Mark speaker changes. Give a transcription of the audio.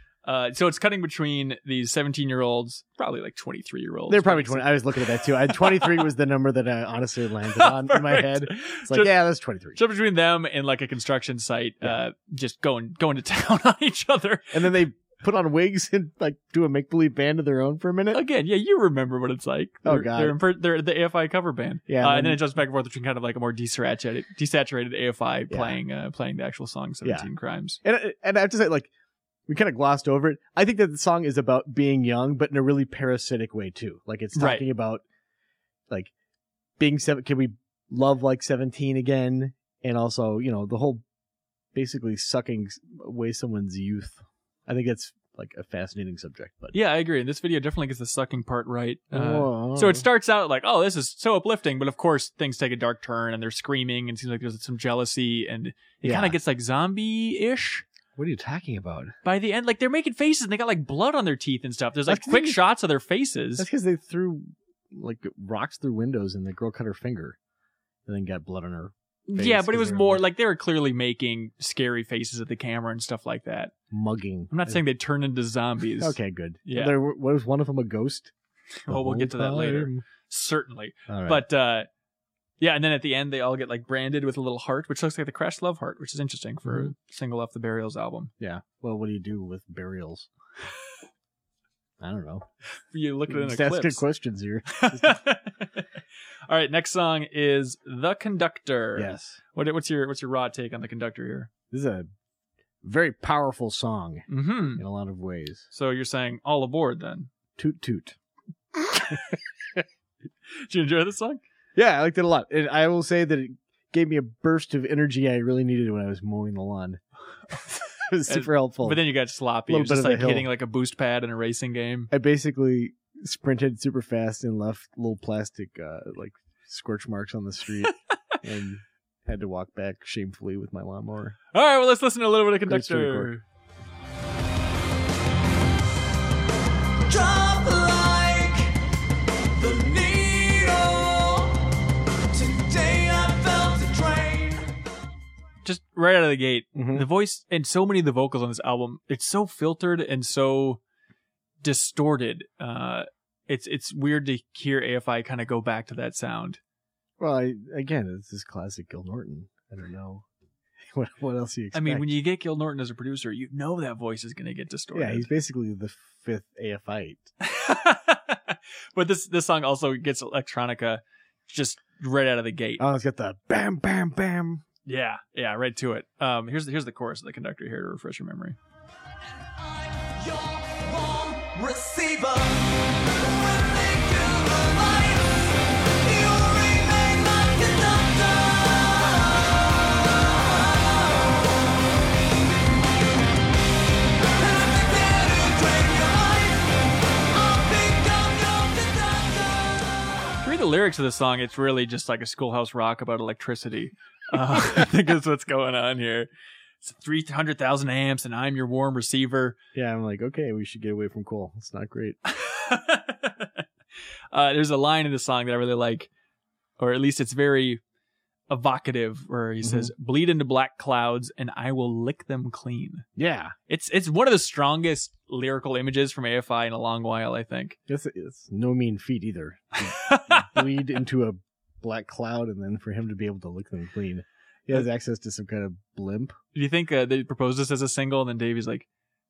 Speaker 1: Uh, so it's cutting between these 17 year olds, probably like 23 year olds.
Speaker 2: they're probably twenty. I was looking at that too. I twenty three was the number that I honestly landed on in my head. It's like
Speaker 1: just,
Speaker 2: yeah, that's twenty three.
Speaker 1: just between them and like a construction site, uh, just going going to town on each other.
Speaker 2: And then they put on wigs and like do a make believe band of their own for a minute.
Speaker 1: Again, yeah, you remember what it's like.
Speaker 2: Oh,
Speaker 1: They're-
Speaker 2: God.
Speaker 1: they're, in per- they're the AFI cover band.
Speaker 2: Yeah,
Speaker 1: uh,
Speaker 2: and
Speaker 1: and
Speaker 2: then-
Speaker 1: then it jumps back and forth between kind of like a more desaturated, desaturated AFI
Speaker 2: Yeah.
Speaker 1: playing uh, playing the actual song
Speaker 2: Yeah.
Speaker 1: 17 Crimes.
Speaker 2: And and I have to say, like, we kind of glossed over it. I think that the song is about being young, but in a really parasitic way too. Like it's
Speaker 1: Right.
Speaker 2: talking about like being seven. Can we love like seventeen again? And also, you know, the whole basically sucking s- away someone's youth. I think that's like a fascinating subject. But
Speaker 1: Yeah, I agree. And this video definitely gets the sucking part right. Uh,
Speaker 2: Oh.
Speaker 1: So it starts out like, oh, this is so uplifting, but of course things take a dark turn and they're screaming and it seems like there's some jealousy and it
Speaker 2: Yeah.
Speaker 1: kind of gets like zombie-ish
Speaker 2: What are you talking about?
Speaker 1: by the end. Like they're making faces and they got like blood on their teeth and stuff. There's like
Speaker 2: That's the
Speaker 1: quick
Speaker 2: thing.
Speaker 1: shots of their faces.
Speaker 2: That's because they threw like rocks through windows, and the girl cut her finger, and then got blood on her. face
Speaker 1: yeah, but it
Speaker 2: 'cause
Speaker 1: was
Speaker 2: they're
Speaker 1: more like they were clearly making scary faces at the camera and stuff like that.
Speaker 2: Mugging.
Speaker 1: I'm not saying they turned into zombies.
Speaker 2: Okay, good.
Speaker 1: Yeah.
Speaker 2: There were- was one of them a ghost. The
Speaker 1: Oh, we'll get to
Speaker 2: whole
Speaker 1: that later.
Speaker 2: time?
Speaker 1: Certainly.
Speaker 2: All right.
Speaker 1: But uh yeah, and then at the end they all get like branded with a little heart, which looks like the Crash Love Heart, which is interesting for
Speaker 2: Mm-hmm.
Speaker 1: a single off the Burials album.
Speaker 2: yeah. Well, what do you do with burials? I don't know.
Speaker 1: You look at an
Speaker 2: Just
Speaker 1: eclipse.
Speaker 2: ask good questions here.
Speaker 1: All right, next song is "The Conductor."
Speaker 2: Yes,
Speaker 1: What, what's your what's your raw take on the conductor here?
Speaker 2: this is a very powerful song
Speaker 1: Mm-hmm.
Speaker 2: in a lot of ways.
Speaker 1: So you're saying all aboard then?
Speaker 2: Toot toot.
Speaker 1: Did you enjoy this song?
Speaker 2: Yeah, I liked it a lot, and I will say that it gave me a burst of energy I really needed when I was mowing the lawn. it was
Speaker 1: And-
Speaker 2: super helpful.
Speaker 1: But then you got sloppy. It
Speaker 2: Little
Speaker 1: was
Speaker 2: bit
Speaker 1: just
Speaker 2: of a
Speaker 1: like
Speaker 2: hill.
Speaker 1: hitting like a boost pad in a racing game.
Speaker 2: I basically sprinted super fast and left little plastic uh, like scorch marks on the street and had to walk back shamefully with my lawnmower.
Speaker 1: All right, well let's listen to a little bit of
Speaker 2: Great story,
Speaker 1: conductor.
Speaker 3: Drop like the needle. Today I felt the train.
Speaker 1: Just right out of the gate,
Speaker 2: Mhm.
Speaker 1: the voice and so many of the vocals on this album, it's so filtered and so distorted. Uh, it's it's weird to hear AFI kind of go back to that sound.
Speaker 2: Well, I, again, this is classic Gil Norton. I don't know what what else you
Speaker 1: I
Speaker 2: expect.
Speaker 1: mean, when you get Gil Norton as a producer, you know that voice is going to get
Speaker 2: yeah,
Speaker 1: distorted.
Speaker 2: he's basically the fifth AFite.
Speaker 1: but this this song also gets electronica just right out of the gate.
Speaker 2: Oh, it's got the bam, bam, bam.
Speaker 1: yeah, yeah, right to it. Um, here's here's the chorus of the conductor here to refresh your memory.
Speaker 3: I'm your warm receiver. When they do the lights, you remain my conductor. And if they dare to drain your life, I'll become your conductor.
Speaker 1: If you read the lyrics of this song, it's really just like a schoolhouse rock about electricity. Uh, I think that's what's going on here. It's 300,000 amps, and I'm your warm receiver.
Speaker 2: Yeah, I'm like, okay, we should get away from coal. It's not great.
Speaker 1: uh, there's a line in the song that I really like, or at least it's very evocative, where he says, "Bleed into black clouds, and I will lick them clean."
Speaker 2: Yeah,
Speaker 1: It's it's one of the strongest lyrical images from AFI in a long while, I think.
Speaker 2: it's, it's no mean feat either.
Speaker 1: Mm-hmm.
Speaker 2: bleed into a black cloud and then for him to be able to lick them clean. He has access to some kind of blimp.
Speaker 1: Do you think uh, they proposed this as a single, and then Davey's like,